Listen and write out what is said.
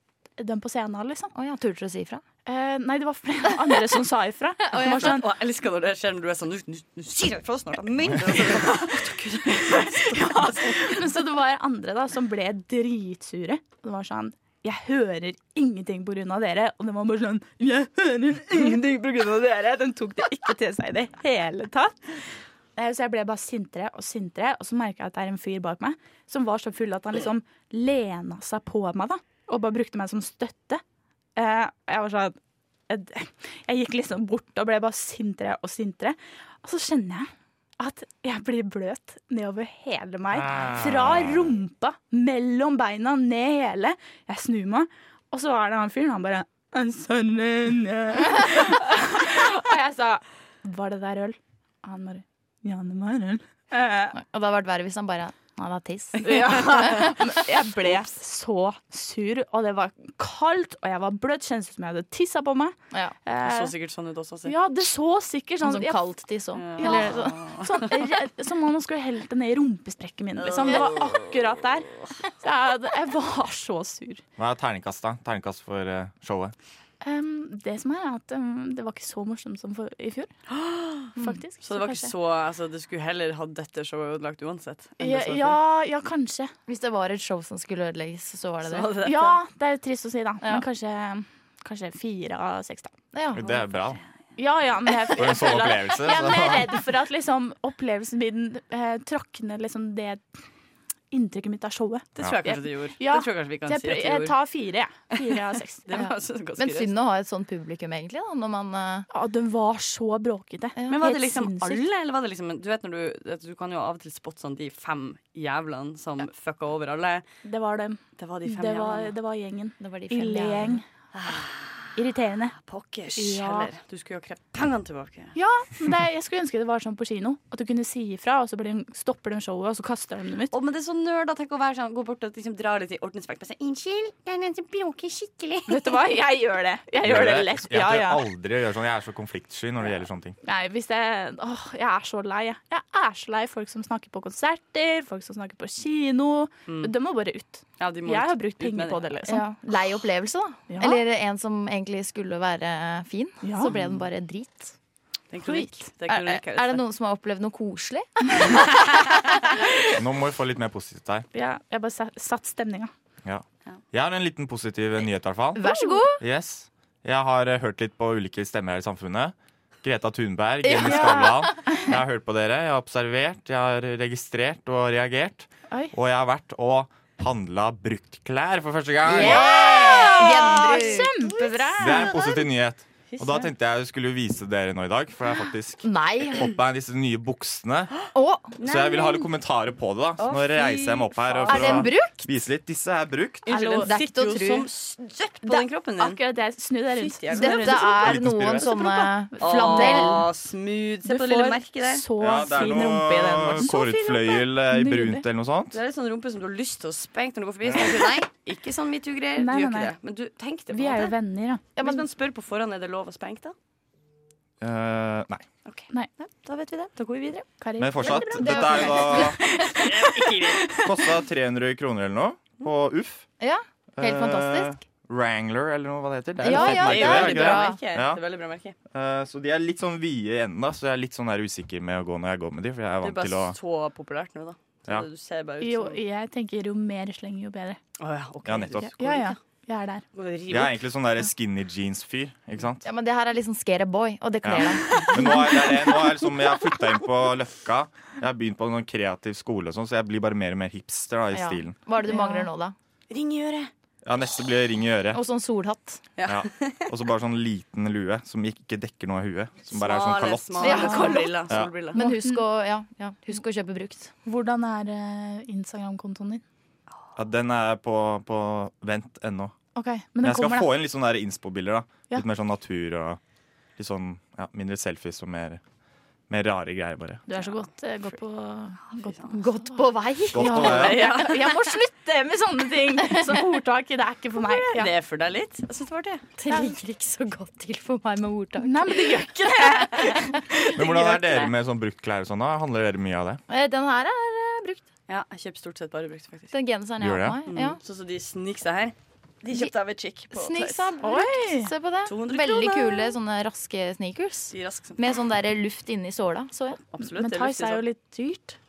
dem på scenen, liksom. Å ja, turte du å si ifra? Eh, nei, det var flere andre som sa ifra. Det var sånn, Og jeg elsker når det skjer når du er sånn Nå nå- nå sier jeg fra snart! Jeg mener det! Men så det var andre da som ble dritsure. Det var sånn Jeg hører ingenting på grunn av dere. Og det var bare sånn Jeg hører ingenting på grunn av dere! Den tok det ikke til seg i det hele tatt. Eh, Så jeg ble bare sintere og sintere, og så merka jeg at det er en fyr bak meg som var så full at han liksom lena seg på meg, da. Og bare brukte meg som støtte. Eh, Jeg var sånn Jeg jeg gikk liksom bort og ble bare sintere og sintere. Og så kjenner jeg at jeg blir bløt nedover hele meg. Fra rumpa, mellom beina, ned hele. Jeg snur meg, og så er det han fyren. Han bare «I'm sorry, no». Og jeg sa Var det der øl? Og han bare Ja, det var øl. Eh, Og det hadde vært verre hvis han bare Nei, det er tiss. jeg ble så sur, og det var kaldt, og jeg var bløt. Kjennes ut som jeg hadde tissa på meg. Ja. Det Eh, så sikkert sånn ut også. Si. ja, det så sikkert Sånn sånn som jeg- kaldt tiss òg. Ja. Eller sånn. Sånn, re- som om han skulle helt det ned i rumpesprekken min. Liksom. Det var akkurat der. Så jeg, jeg var så sur. Hva er terningkast, da? Terningkast for eh, showet. Um, det som er, er at um, det var ikke så morsomt som for, i fjor. Faktisk. Så det var ikke kanskje- så altså, Du skulle heller hatt dette showet ødelagt uansett. enn det ja, som var ja, ja, kanskje. Hvis det var et show som skulle ødelegges, så før. var det Så det. var det dette. Ja, det er jo trist å si, da. Ja. Men kanskje kanskje fire av seks, da. Ja. Det er bra. Ja, ja, men jeg, For en altså. sånn føler at- opplevelse. jeg er mer Så. redd for at liksom, opplevelsen min eh, trakk ned liksom, det inntrykket mitt av showet. Det tror jeg kanskje det gjorde. Ja. Det tror jeg kanskje vi kan Så jeg, si prøv, at det jeg gjorde. tar fire, jeg. Fire av seks. Det var altså ganske Men raust. synd å ha et sånt publikum, egentlig, da, når man eh, Ja, den var så bråkete. Ja. Men var Helt det liksom sinnssykt. alle, eller var det liksom Du vet når du at Du kan jo av og til spotte sånn de fem jævlene som fucka over alle. Det var dem. Det var de fem Det var, jævlene. det var gjengen. Det var de fem Illegjeng. Irriterende. Pokkers Ja. heller. Du skulle jo ha krevd pengene tilbake. Men det, jeg skulle ønske det var sånn på kino. At du kunne si ifra, og så blir, stopper de showet, og så kaster de dem ut. Å, men det er så nerd da, tenk å være sånn, gå bort og liksom dra litt i ordensvekt. Bare si 'unnskyld, det er en som bråker skikkelig'. Vet du hva, jeg gjør det. Jeg Gjør gjør det det. lett. Jeg Ja, tør ja. aldri å gjøre sånn. Jeg er så konfliktsky når det gjelder sånne ting. Nei, hvis jeg, åh, jeg er så lei. Jeg. jeg er så lei folk som snakker på konserter, folk som snakker på kino. De må bare ut. Ja, de Mm. må Jeg ut- har brukt ut med penger på det, Ja. liksom. Lei opplevelse, da. Ja. Eller en som egentlig skulle være eh, fin. Ja. Så ble den bare drit. Det er en kronikk. Det er, Er, en kronikk her, er det noen som har opplevd noe koselig? Nå må vi få litt mer positivt her. Ja, jeg bare sa- satt stemninga. Ja. Jeg har en liten positiv nyhet, i hvert fall. Vær så god. Yes. Jeg har eh, hørt litt på ulike stemmer her i samfunnet. Greta Thunberg, Jenny Skavlan. Jeg har hørt på dere, jeg har observert, jeg har registrert og reagert. Oi. Og jeg har vært og handla bruktklær for første gang. Ah, Gjenbruk. Kjempebra! Det er en positiv nyhet. Og da tenkte jeg jeg skulle vise dere nå i dag, for jeg har faktisk Nei. fått meg disse nye buksene. Å, Så jeg vil ha litt kommentarer på det. da Så nå reiser jeg meg opp her og er den for brukt? å vise litt. Disse er brukt. Unnskyld, Hallo, det den er ikke til sitter å jo tro. som støpt på den kroppen din. Akkurat det. Snu deg rundt. Fytti jævla. Snu deg Dette er Liten spiral. noen sånne flanell. Å, smooth. Se på det rundt. Du lille får merket der. så Ja, det er fin rumpe i den. noe Morten. kårutfløyel eh, i Nydelig. brunt eller noe sånt. Det er litt sånn rumpe som du har lyst til å spenke når du går forbi. Så tenker du, nei, ikke sånn metoo-greier. Du Nei, gjør ikke nei, nei. det. Men du, tenk det på Vi er en jo måte. venner, da. Hvis man spør på forhånd er det lov å spenke, da? Eh, nei. Ok, Nei. Da vet vi det. Da går vi videre. Kari. Men fortsatt, Det dette var er jo da Kosta 300 kroner eller noe på Uff. Ja, helt Eh, fantastisk. Wrangler eller noe hva det heter. Det er Ja, et ja, fett merke, det er det, bra. ikke det? merke. Ja. Det er veldig bra merke. Eh, Så de er litt sånn vide i enden, da, så jeg er litt sånn der usikker med å gå når jeg går med de. For jeg er Det er vant til å bare så populært nå, da. Så Ja. Du ser bare ut Jo, som jeg tenker jo mer sleng, jo bedre. Å ja, ok. Ja, nettopp. Ja, ja. Jeg er der. Går det Jeg er rimelig? egentlig sånn der skinny jeans-fyr, ikke sant. Ja, men det her er liksom Scare Boy, og det kler Ja. deg. Men nå er det, det- nå er liksom, jeg flytta inn på Løkka. Jeg har begynt på noen kreativ skole og sånn, så jeg blir bare mer og mer hipster da, i Ja. stilen. Hva er det du Ja. mangler nå, da? Ring i øret. Ja, neste blir ring i øret. Og sånn solhatt. Ja. Og så bare sånn liten lue som ikke dekker noe av huet. Som bare er sånn kalott. Smale, Ja, smale solbriller. solbriller. Men husk å, ja, ja, husk å kjøpe brukt. Hvordan er eh, Instagram-kontoen din? Ja, den er på, på vent ennå. Ok, men Men den jeg skal kommer, få da. inn litt sånn der innspo-bilder. da Ja. Litt mer sånn natur og litt sånn, ja, mindre selfies og mer, mer rare greier, bare. Du er så godt, eh, godt på godt. Godt på vei. Godt Ja, å være. ja. Jeg må slutte med sånne ting! Sånn ordtak, det er ikke for meg. Ja. Det er for deg litt. Jeg synes det var artig. Det ligger ikke så godt til for meg med ordtak. Nei, men det gjør ikke Men hvordan er dere med sånn brukt klær og sånn? da? Handler dere mye av det? Eh, Den her er eh, brukt. Ja, jeg kjøper stort sett bare brukt, faktisk. Den genseren jeg Gjør har på Mm. meg. Ja. Sånn som de sneaksa her. De kjøpte av et chick på Sneaks er Oi. brukt. Se på det. 200 Veldig kroner. kule sånne raske sneakers. De rask som Med sånn der luft inni såla, så jeg. Absolutt. Men det Tice luftig er jo sånn. litt dyrt.